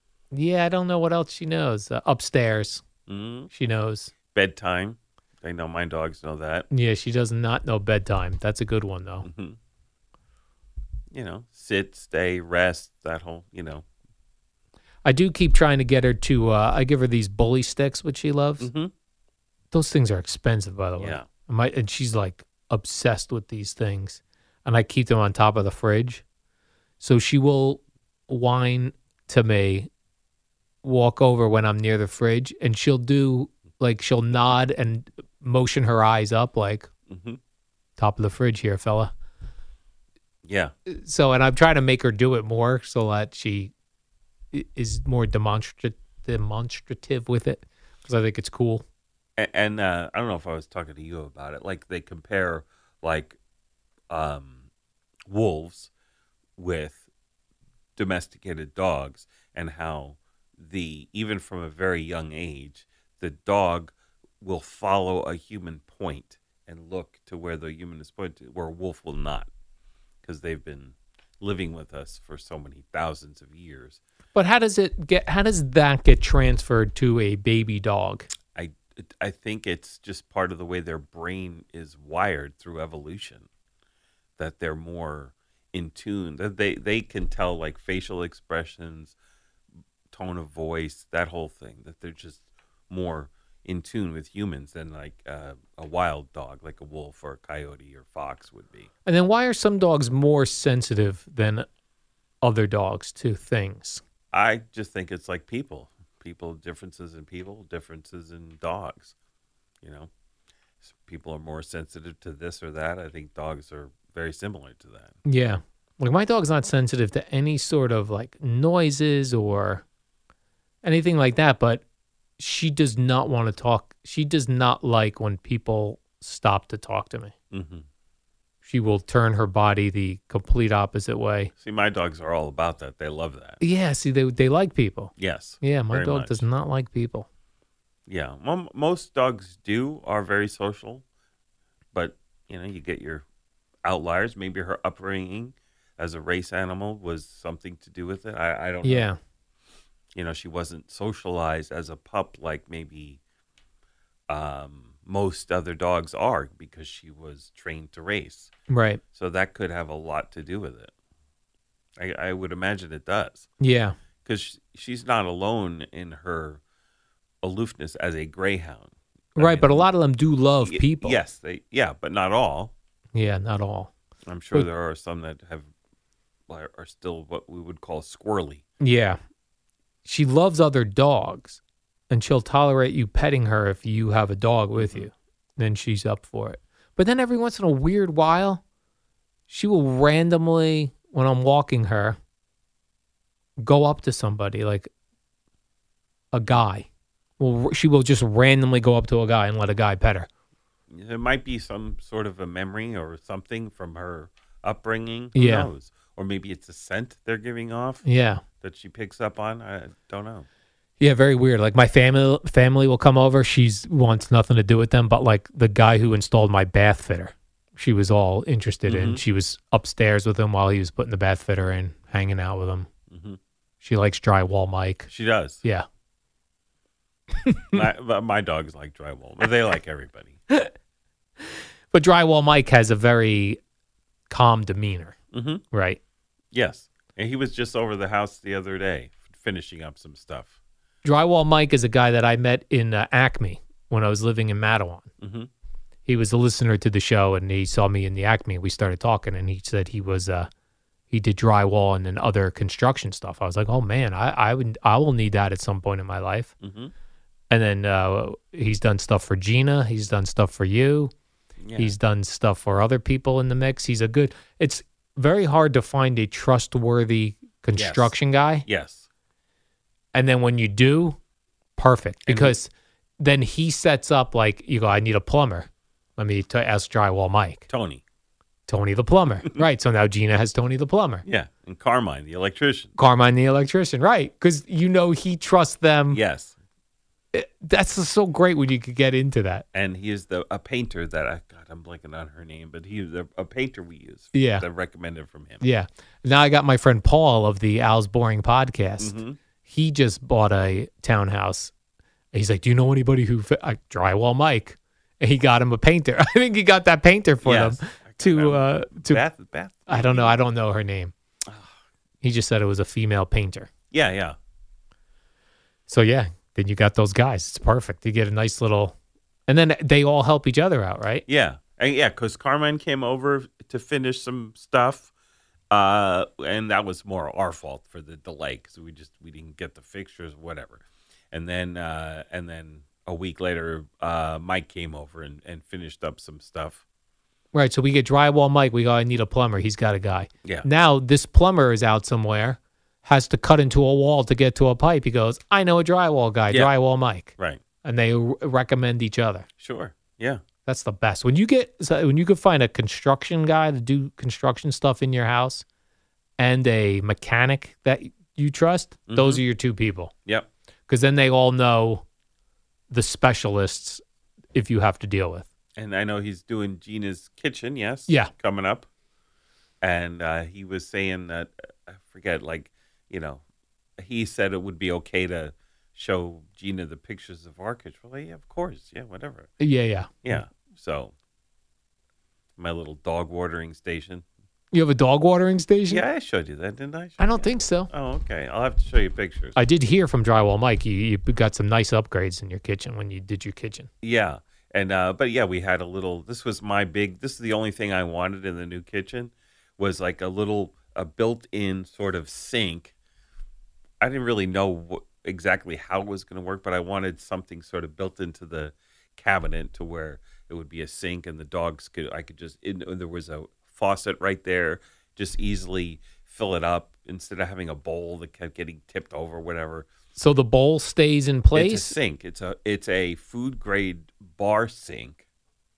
Yeah. I don't know what else she knows. Uh, upstairs, mm she knows. bedtime they know my dogs know that Mm-hmm. Yeah. She does not know bedtime. That's a good one, though. Mm. you know sit stay rest that whole you know I do keep trying to get her to, uh, I give her these bully sticks, which she loves. Mhm. Those things are expensive, by the way. Yeah. I might- and she's like obsessed with these things. And I keep them on top of the fridge. So she will whine to me, walk over when I'm near the fridge, and she'll do like, she'll nod and motion her eyes up, like, Mhm. top of the fridge here, fella. yeah So, and I'm trying to make her do it more so that she i- is more demonstrative, demonstrative with it because I think it's cool. A- and uh, I don't know if I was talking to you about it. Like they compare like um, wolves with domesticated dogs, and how the even from a very young age, the dog will follow a human point and look to where the human is pointed, where a wolf will not, because they've been living with us for so many thousands of years. But how does it get? How does that get transferred to a baby dog? I I think it's just part of the way their brain is wired through evolution that they're more in tune that they they can tell like facial expressions tone of voice that whole thing that they're just more in tune with humans than like uh, a wild dog like a wolf or a coyote or fox would be And then why are some dogs more sensitive than other dogs to things? i just think it's like people people differences in people differences in dogs you know S- people are more sensitive to this or that i think dogs are very similar to that Yeah, like my dog's not sensitive to any sort of like noises or anything like that. But she does not want to talk. She does not like when people stop to talk to me. hmm She will turn her body the complete opposite way. See, my dogs are all about that. They love that. Yeah, see, they they like people. Yes. Yeah, my very dog much. does not like people. Yeah, mom, most dogs do are very social, but you know you get your outliers. Maybe her upbringing as a race animal was something to do with it. I, I don't. know. Yeah, you know she wasn't socialized as a pup like maybe um, most other dogs are because she was trained to race. right. So that could have a lot to do with it. I, I would imagine it does Yeah, because she's not alone in her aloofness as a greyhound. I right. mean, but a lot of them do love Y- people. Yes, they yeah, but not all. Yeah, not all. I'm sure Well- there are some that have are are still what we would call squirrely. Yeah. She loves other dogs and she'll tolerate you petting her if you have a dog with Mm-hmm. you. Then she's up for it. But then every once in a weird while, she will randomly, when I'm walking her, go up to somebody like a guy. Well, she will just randomly go up to a guy and let a guy pet her. There might be some sort of a memory or something from her upbringing. Who Yeah. knows? Or maybe it's a scent they're giving off Yeah. that she picks up on. I don't know. Yeah, very weird. Like my family family will come over. She's wants nothing to do with them, but like the guy who installed my bath fitter, she was all interested in. She was upstairs with him while he was putting the bath fitter in, hanging out with him. She likes drywall Mike. She does. Yeah. my, but my dogs like drywall. but They like everybody. But drywall Mike has a very calm demeanor, hmm right? Yes. And he was just over the house the other day finishing up some stuff. Drywall Mike is a guy that I met in uh, Acme when I was living in Mattawan. Mhm. He was a listener to the show, and he saw me in the Acme. We started talking, and he said he was uh, he did drywall and then other construction stuff. I was like, oh man, I I would I will need that at some point in my life. Mhm. And then uh, he's done stuff for Gina. He's done stuff for you. Yeah. He's done stuff for other people in the mix. He's a good. It's very hard to find a trustworthy construction guy. yes. And then when you do, perfect. And- Because then he sets up like you go, I need a plumber. Let me t- ask drywall Mike. Tony. Tony the plumber. right. So now Gina has Tony the plumber. Yeah. And Carmine, the electrician. Carmine the electrician. Right. Because you know he trusts them. Yes. That's just so great when you could get into that. and he is the a painter that I God I'm blanking on her name, but he is a, a painter we use. Yeah. that recommended from him. Yeah. Now I got my friend Paul of the Al's Boring podcast. Mm-hmm. He just bought a townhouse. He's like, Do you know anybody who fi-? I, drywall Mike? And he got him a painter. I think he got that painter for Yes. them to uh, to Bath Bath. I don't know. I don't know her name. He just said it was a female painter. Yeah, yeah. So yeah, then you got those guys. It's perfect. You get a nice little, and then they all help each other out, right? Yeah. And yeah, because Carmine came over to finish some stuff. Uh, and that was more our fault for the delay because we just we didn't get the fixtures, whatever. And then uh, and then a week later, uh, Mike came over and, and finished up some stuff. Right. So we get drywall Mike. We go. I need a plumber. He's got a guy. Yeah. Now this plumber is out somewhere, has to cut into a wall to get to a pipe. He goes, I know a drywall guy, Yeah. drywall Mike, Right. and they r- recommend each other. Sure. Yeah. That's the best. When you get so when you can find a construction guy to do construction stuff in your house and a mechanic that you trust, those Mm-hmm. are your two people. Yep. Cuz then they all know the specialists if you have to deal with. and I know he's doing Gina's kitchen. Yes. Yeah. Coming up, and uh, he was saying that uh, I forget. Like you know, he said it would be okay to show Gina the pictures of our kitchen. Well, yeah, of course. Yeah, whatever. Yeah, yeah. Yeah. So my little dog watering station. You have a dog watering station? Yeah, I showed you that, didn't I? I don't Yeah. think so. Oh, okay. I'll have to show you pictures. I did hear from Drywall Mike you, you got some nice upgrades in your kitchen when you did your kitchen. Yeah. And uh but yeah, we had a little this was my big this is the only thing I wanted in the new kitchen was like a little a built-in sort of sink. I didn't really know what, exactly how it was going to work, but I wanted something sort of built into the cabinet to where it would be a sink and the dogs could I could just in, there was a faucet right there just easily fill it up instead of having a bowl that kept getting tipped over whatever. So the bowl stays in It's a place. sink. It's a it's a food grade bar sink